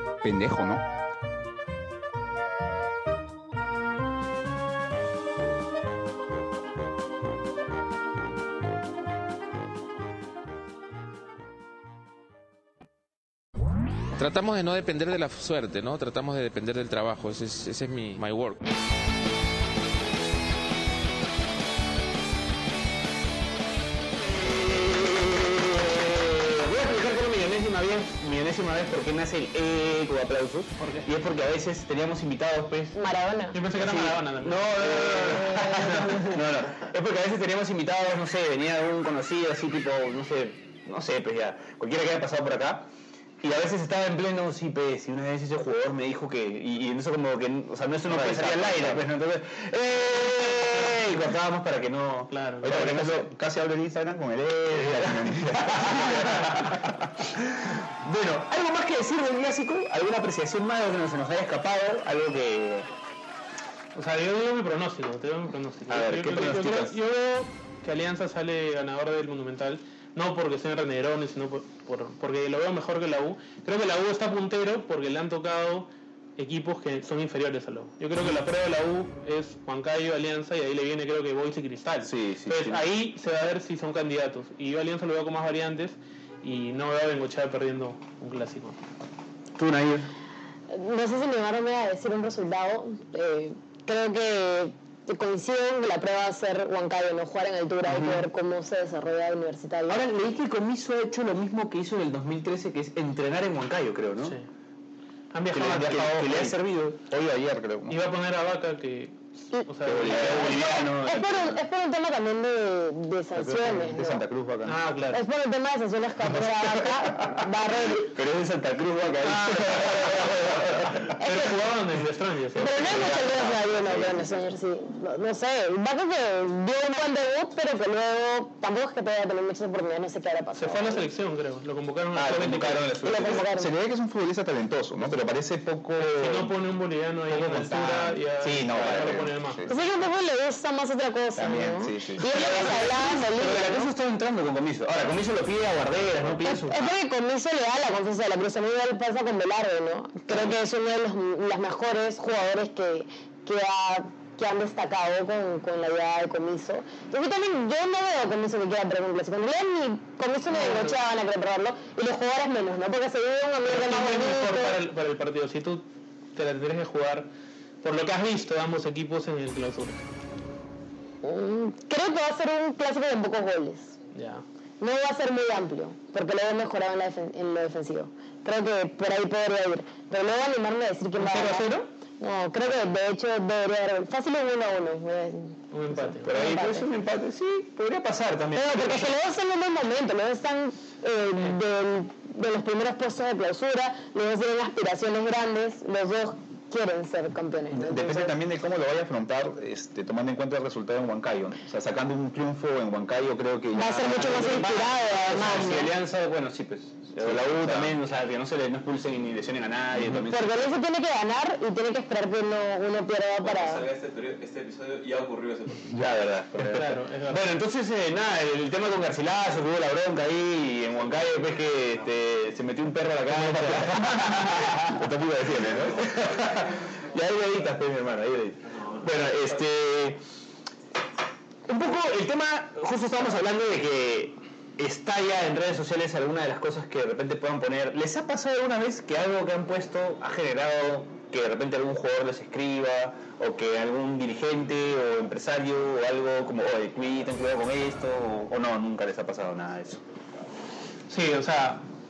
Pendejo, ¿no? Tratamos de no depender de la suerte, ¿no? Tratamos de depender del trabajo. Ese es, ese es mi my work. Eh, última vez por qué nace el eco aplausos. Y es porque a veces teníamos invitados, pues. Maradona. Yo pensé que era Sí. Maradona también. No, no, no, no, no. No, no. Es porque a veces teníamos invitados, no sé, venía algún conocido así tipo, no sé, no sé, pues ya, cualquiera que haya pasado por acá. Y a veces estaba en pleno, sí, pues, y una vez ese jugador me dijo que, y, y en eso como que, o sea, no, eso no puede salir al aire, pues, ¿no? Entonces, ¡eh! Y cortábamos para que no... Claro. Oye, por ejemplo, Casi hablo en Instagram con el E. bueno, ¿algo más que decir del clásico? ¿Alguna apreciación más de lo que se nos haya escapado? ¿Algo que... O sea, yo digo mi pronóstico, te digo mi pronóstico. A ver, yo, ¿qué yo- yo creo- pronosticas? yo veo que Alianza sale ganador del Monumental, no porque sean renegrones, sino por, por- porque lo veo mejor que la U. Creo que la U está puntero porque le han tocado equipos que son inferiores a la U. Yo creo que la prueba de la U es Huancayo, Alianza, y ahí le viene creo que Boys y Cristal. Sí, sí, Entonces sí. ahí se va a ver si son candidatos. Y yo a Alianza lo veo con más variantes y no veo a Bengochea perdiendo un clásico. Tú, Nair. No sé si mi hermano me va a decir un resultado. eh, creo que coincido en que la prueba va a ser Huancayo, no jugar en altura, hay que ver cómo se desarrolla el universitario. Ahora leí que Comiso ha hecho lo mismo que hizo en el 2013, que es entrenar en Huancayo, creo, ¿no? Sí. Han Que, viajado le, a que- que le ha servido. Hoy o ayer, creo. Iba a poner a Vaca que... O sea, es, por un, es por un tema también de, de sanciones. De ¿no? Santa Cruz, bacán. Ah, claro. Es por el tema de sanciones que aprueba acá, va a re- Pero es de Santa Cruz, bacán. Ah, Pero jugaban en The Strangers. ¿eh? Pero no es mucho el riesgo de uno, creo, en el señor, sí. No, no sé, Vaca que dio un buen debut, pero que luego tampoco es que pueda tener muchas oportunidades, no sé qué habrá Se pasado. fue a la selección, creo. Lo convocaron a Ah, la lo convocaron a la Lo convocaron. Se le ve que es un futbolista talentoso, ¿no? Pero parece poco... Si no pone un boliviano ahí en la altura, ya, Sí, no, ya vale. lo pone el más. Sí. Entonces yo un poco le gusta más otra cosa, También, ¿no? sí, sí. Y es lo que se hablaba en Pero Bolivia, la ¿no? cosa está entrando con Comiso. Ahora, Comiso lo pide a Guarderas, no pide a su... Ah, Es porque Comiso le da la confianza de la cruz. A mí me pasa con Velarde, ¿no? Creo que es uno de los, los mejores jugadores que, que, ha, que han destacado con, con la llegada de Comiso. Yo también, yo no veo a Comiso que quiera perder un clásico. En realidad ni Comiso ni Bengochea van a querer perderlo. Y los jugadores menos, ¿no? Porque se vive un ambiente Pero más ¿quién es mejor para bonito. el, para el partido? Si tú te la tendrías que jugar, por lo que has visto de ambos equipos en el clausura. Mm, Creo que va a ser un clásico con pocos goles. Ya. No va a ser muy amplio, porque lo he mejorado en, la defen- en lo defensivo. Creo que por ahí podría ir. Pero no voy a animarme a decir quién va a ganar. 0-0? No, creo que de hecho debería haber. Fácil un 1-1, voy a decir. Un empate. Pero ahí Empate. pues un empate, sí, podría pasar también. No, porque es que los dos son en un buen momento, los dos están eh, del- de los primeros puestos de clausura, los dos tienen aspiraciones grandes, los dos quieren ser campeones. ¿no? Depende Entonces, también de cómo lo vaya a afrontar, este, tomando en cuenta el resultado en Huancayo. ¿no? O sea, sacando un triunfo en Huancayo creo que... Va a ya- ser mucho más inspirado, además. Si ¿no? Alianza, bueno, sí, pues. la U claro. también, o sea, que no se le no expulsen ni lesionen a nadie. También Porque Alianza tiene que ganar y tiene que esperar que uno, uno pierda Cuando para. salga este, peri- este episodio ya ocurrió ese partido. Ya, verdad. Claro, es verdad. Bueno, entonces, eh, nada, el, el tema con Garcilaso, que hubo la bronca ahí, y en Huancayo, ves que este, se metió un perro a la cara. Te tampoco defiende, ¿no? y ahí lo editas, pues, mi hermano, ahí lo editas. Bueno, este... Un poco el tema, justo estábamos hablando de que estalla en redes sociales alguna de las cosas que de repente puedan poner. ¿Les ha pasado alguna vez que algo que han puesto ha generado que de repente algún jugador les escriba o que algún dirigente o empresario o algo como, oye, cuí, ten cuidado con esto o, o no, nunca les ha pasado nada de eso? Sí, o sea,